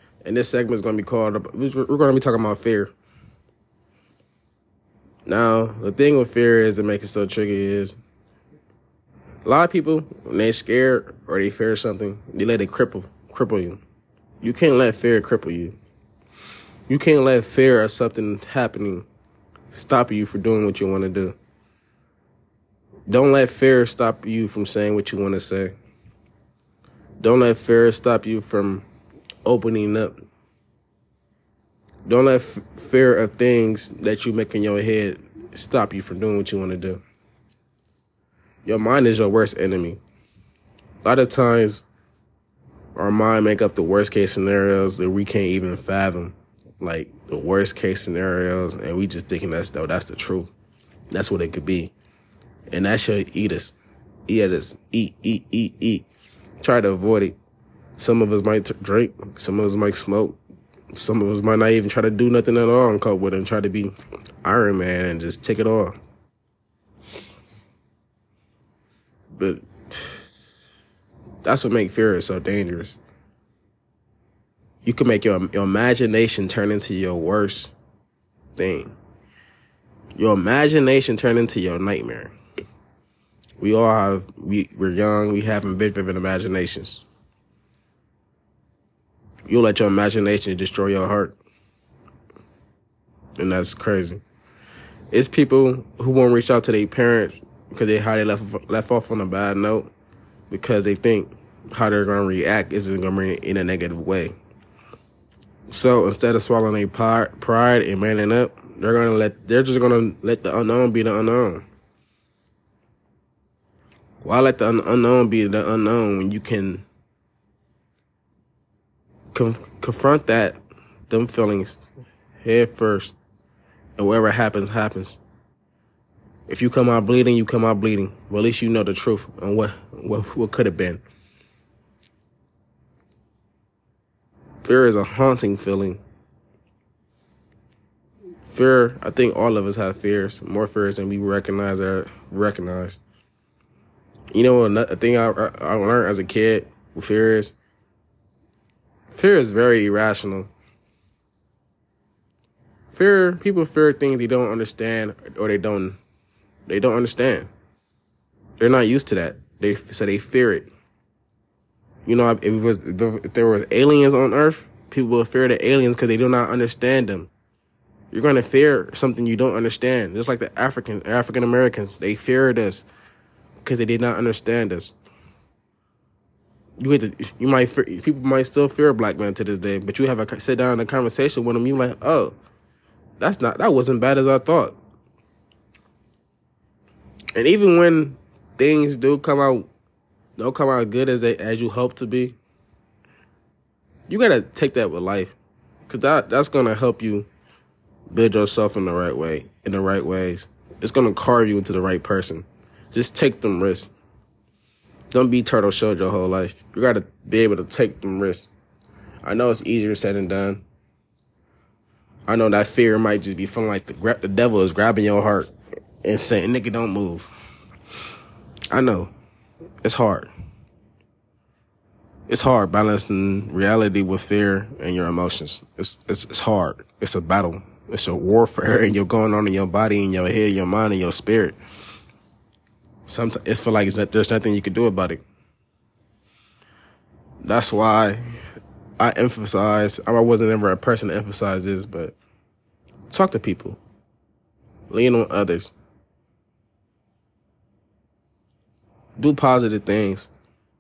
And this segment is going to be called, we're going to be talking about fear. Now, the thing with fear is that makes it so tricky is a lot of people, when they're scared or they fear something, they let it cripple, cripple you. You can't let fear cripple you. You can't let fear of something happening stop you from doing what you want to do. Don't let fear stop you from saying what you want to say. Don't let fear stop you from opening up. Don't let f- fear of things that you make in your head stop you from doing what you want to do. Your mind is your worst enemy. A lot of times, our mind make up the worst case scenarios that we can't even fathom, like the worst case scenarios, and we just thinking that's though that's the truth. That's what it could be, and that should eat us, eat us, eat, eat, eat, eat try to avoid it. Some of us might t- drink, some of us might smoke, some of us might not even try to do nothing at all and cope with it and try to be Iron Man and just take it all. But that's what makes fear so dangerous. You can make your, your imagination turn into your worst thing. Your imagination turn into your nightmare. We all have, we, we're young, we have vivid imaginations. You'll let your imagination destroy your heart. And that's crazy. It's people who won't reach out to their parents because they how they left left off on a bad note because they think how they're gonna react isn't gonna be in a negative way. So instead of swallowing their pride and manning up, they're gonna let they're just gonna let the unknown be the unknown. Why let the un- unknown be the unknown when you can confront that, them feelings head first, and whatever happens, happens. If you come out bleeding, you come out bleeding. Well, at least you know the truth and what what, what could have been. Fear is a haunting feeling. Fear, I think all of us have fears, more fears than we recognize or recognize. You know, another thing I, I learned as a kid with fear is fear is very irrational. Fear, people fear things they don't understand or they don't, they don't understand. They're not used to that. They, so they fear it. You know, if it was, if there was aliens on Earth, people will fear the aliens because they do not understand them. You're going to fear something you don't understand. Just like the African, African Americans, they fear this because they did not understand us. You get to, you might people might still fear a black man to this day, but you have a sit down in a conversation with them. You like, oh, that's not that wasn't bad as I thought. And even when things do come out, don't come out good as they as you hope to be, you gotta take that with life, cause that that's gonna help you build yourself in the right way, in the right ways. It's gonna carve you into the right person. Just take them risks. Don't be turtle shelled your whole life. You gotta be able to take them risks. I know it's easier said than done. I know that fear might just be feeling like the gra- the devil is grabbing your heart and saying, "Nigga, don't move." I know it's hard. It's hard balancing reality with fear and your emotions. It's it's it's hard. It's a battle. It's a warfare, and you're going on in your body, in your head, your mind, and your spirit sometimes it's feel like there's nothing you can do about it. That's why I emphasize. I wasn't ever a person to emphasize this, but talk to people, lean on others, do positive things.